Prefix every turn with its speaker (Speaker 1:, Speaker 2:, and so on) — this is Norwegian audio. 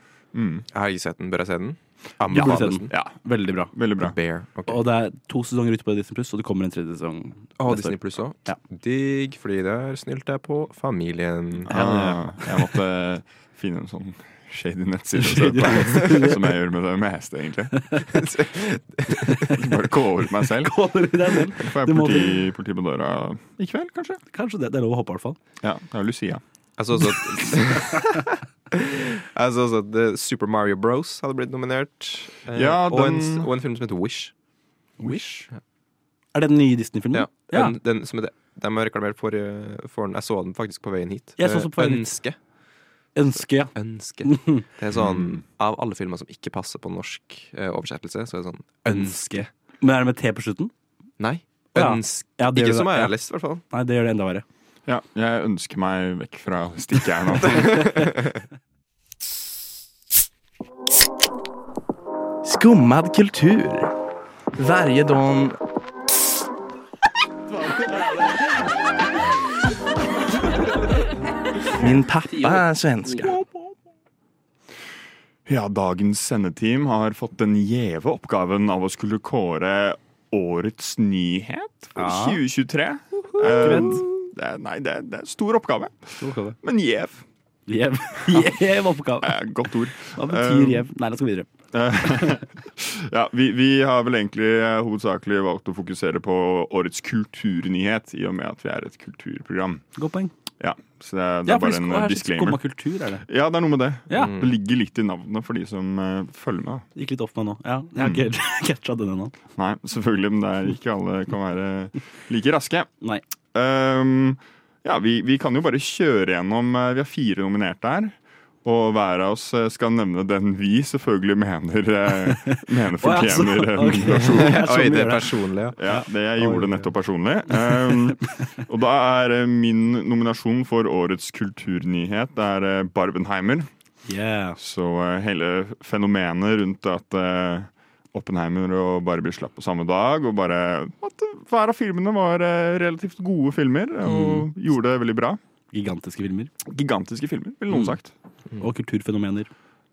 Speaker 1: Mm.
Speaker 2: Jeg har ikke sett den. Bør jeg se den?
Speaker 3: Du burde se
Speaker 2: Anbefales
Speaker 3: den.
Speaker 1: Ja,
Speaker 3: Veldig bra.
Speaker 1: Veldig bra.
Speaker 2: The Bear. ok.
Speaker 3: Og det er to sesonger ute på Disney Pluss, og det kommer en tredje sesong.
Speaker 2: Å,
Speaker 3: neste år.
Speaker 2: Disney Pluss òg.
Speaker 3: Ja.
Speaker 2: Digg, fordi der snylte jeg på familien.
Speaker 1: Ah, jeg måtte finne en sånn shady nettside, å se på, som jeg gjør med det meste, egentlig. Bare kåre meg selv.
Speaker 3: Kåler i deg selv.
Speaker 1: Får jeg
Speaker 3: Det må
Speaker 1: politi, politi på døra i kveld, kanskje?
Speaker 3: Kanskje det. Det er lov å håpe, i hvert fall.
Speaker 1: Ja, det er jo Lucia.
Speaker 2: Jeg så også at Jeg så også at eh, Super Mario Bros hadde blitt nominert. eh,
Speaker 1: Ja,
Speaker 2: og, en,
Speaker 1: den-
Speaker 2: og en film som heter Wish.
Speaker 3: Wish? Er det den nye Disney-filmen?
Speaker 2: Ja, Den, den som er det. De har reklamert for, eh, for den. Jeg så den faktisk på veien hit.
Speaker 3: Jeg så også på
Speaker 2: Eh,
Speaker 3: veien hit.
Speaker 2: Ønske.
Speaker 3: Ønske, ja.
Speaker 2: Ønske. Det er sånn, Av alle filmer som ikke passer på norsk eh, oversettelse, så er det sånn Ønske.
Speaker 3: Men er det med T på slutten?
Speaker 2: Nei.
Speaker 3: Ja.
Speaker 2: Ønske.
Speaker 3: Ja, det gjør
Speaker 2: Ikke som
Speaker 3: det,
Speaker 2: jeg
Speaker 3: ja.
Speaker 2: har lest, i hvert fall.
Speaker 3: Nei, det gjør det enda verre.
Speaker 1: Ja, jeg ønsker meg vekk fra stikkejernet.
Speaker 4: Skummad kultur. Varje dag... Min pappa är svenska.
Speaker 1: Ja, dagens sendeteam har fått den gjeve oppgaven av å skulle kåre årets nyhet for 2023. Eh, det, er- nei, det, er- det er en stor oppgave, men gjev.
Speaker 3: Gjev. Gjev oppgave.
Speaker 1: er et Godt ord.
Speaker 3: Hva betyr
Speaker 1: Eh,
Speaker 3: gjev? Nei, la oss gå videre.
Speaker 1: ja, vi, vi har vel egentlig eh, hovedsakelig valgt å fokusere på årets kulturnyhet, i og med at vi er et kulturprogram.
Speaker 3: Godt poeng.
Speaker 1: Ja, så det, er- det er
Speaker 3: Ja, for
Speaker 1: bare en
Speaker 3: det
Speaker 1: eh,
Speaker 3: er
Speaker 1: disclaimer.
Speaker 3: skumma kultur, er det.
Speaker 1: Ja, det er noe med det.
Speaker 3: Ja.
Speaker 1: Det ligger litt i navnet for de som eh, følger med. da.
Speaker 3: Det Gikk litt opp meg nå. Ja, jeg har ikke catcha den ennå.
Speaker 1: Nei, selvfølgelig, men det er ikke alle kan være like raske.
Speaker 3: Nei.
Speaker 1: Ehm, ja, vi, vi kan jo bare kjøre gjennom eh, Vi har fire nominerte her. Og hver av oss eh, skal nevne den vi selvfølgelig mener, eh, mener
Speaker 3: Å, ja, så-
Speaker 1: fortjener eh,
Speaker 3: ok.
Speaker 1: nominasjon.
Speaker 2: Oi,
Speaker 3: Jeg skjønner
Speaker 2: det
Speaker 3: det.
Speaker 2: er personlig, ja.
Speaker 1: Ja, det jeg gjorde nettopp personlig. Ehm, og da er eh, min nominasjon for årets kulturnyhet det er eh, Barbenheimer.
Speaker 3: Yeah.
Speaker 1: Så eh, hele fenomenet rundt at eh, Oppenheimer og Barbie slapp på samme dag, og bare at eh, hver av filmene var eh, relativt gode filmer
Speaker 3: Mm.
Speaker 1: og gjorde det veldig bra.
Speaker 3: Gigantiske filmer.
Speaker 1: Gigantiske filmer, ville noen sagt.
Speaker 3: Og kulturfenomener.